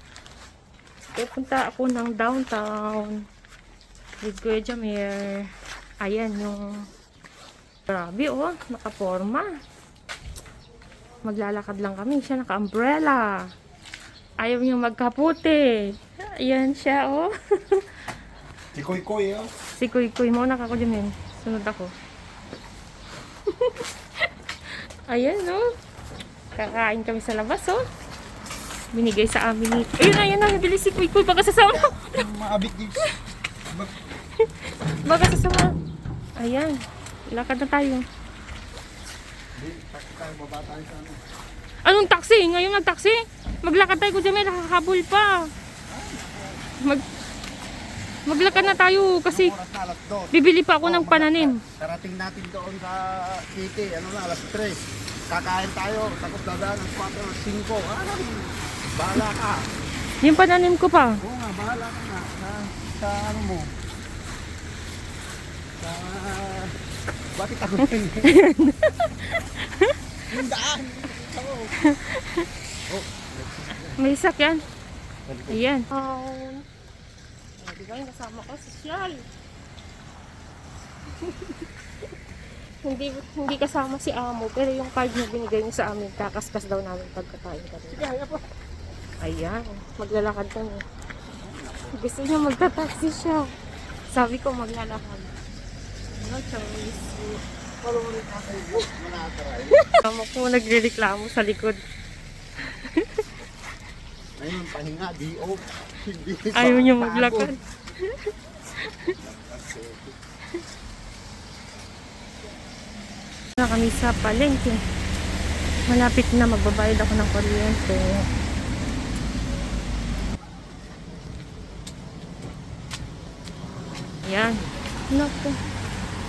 pupunta ako ng downtown with Kuya Jamir. Ayan yung grabe oh, nakaporma. Maglalakad lang kami. Siya naka-umbrella. Ayaw niyo magkaputi. Ayan siya oh. Si Koy Koy, oh. si Kuy Kuy mo nakako Jamir. Sunod ako. Ayan oh. Kakain kami sa labas oh. Binigay sa amin ni... Ayun, ayun na. Bilis si Kuy Kuy. Baka sasama. Maabit din. Baka sasama. Ayan. Lakad na tayo. Ano. Anong taxi? Ngayon ang taxi? Maglakad tayo dyan. May nakakabol pa. Mag... Maglakad na tayo kasi Oras na, alas 2. bibili pa ako ng pananim. Karating natin doon sa city, ano na, alas 3. Kakain tayo, takot dadaan ng 4 o 5. Ah, bahala ka. Yung pananim ko pa. Oo nga, bahala ka na. Sa, sa ano mo. Sa... Bakit ako? Yung daan. Oh, May sakyan. Ayan. Um, di ba yung kasama ko? Sosyal. hindi hindi kasama si Amo, pero yung card na binigay niya sa amin, kakaskas daw namin pagkakain kami. kaya po. Ayan, maglalakad kami. Gusto niya magta-taxi siya. Sabi ko maglalakad. No choice. Amo ko nagre-reklamo sa likod. Ngayon, pahinga, di off. Hindi Ayaw niya maglakad. na kami sa palengke. Malapit na magbabayad ako ng kuryente. Yan. Naku.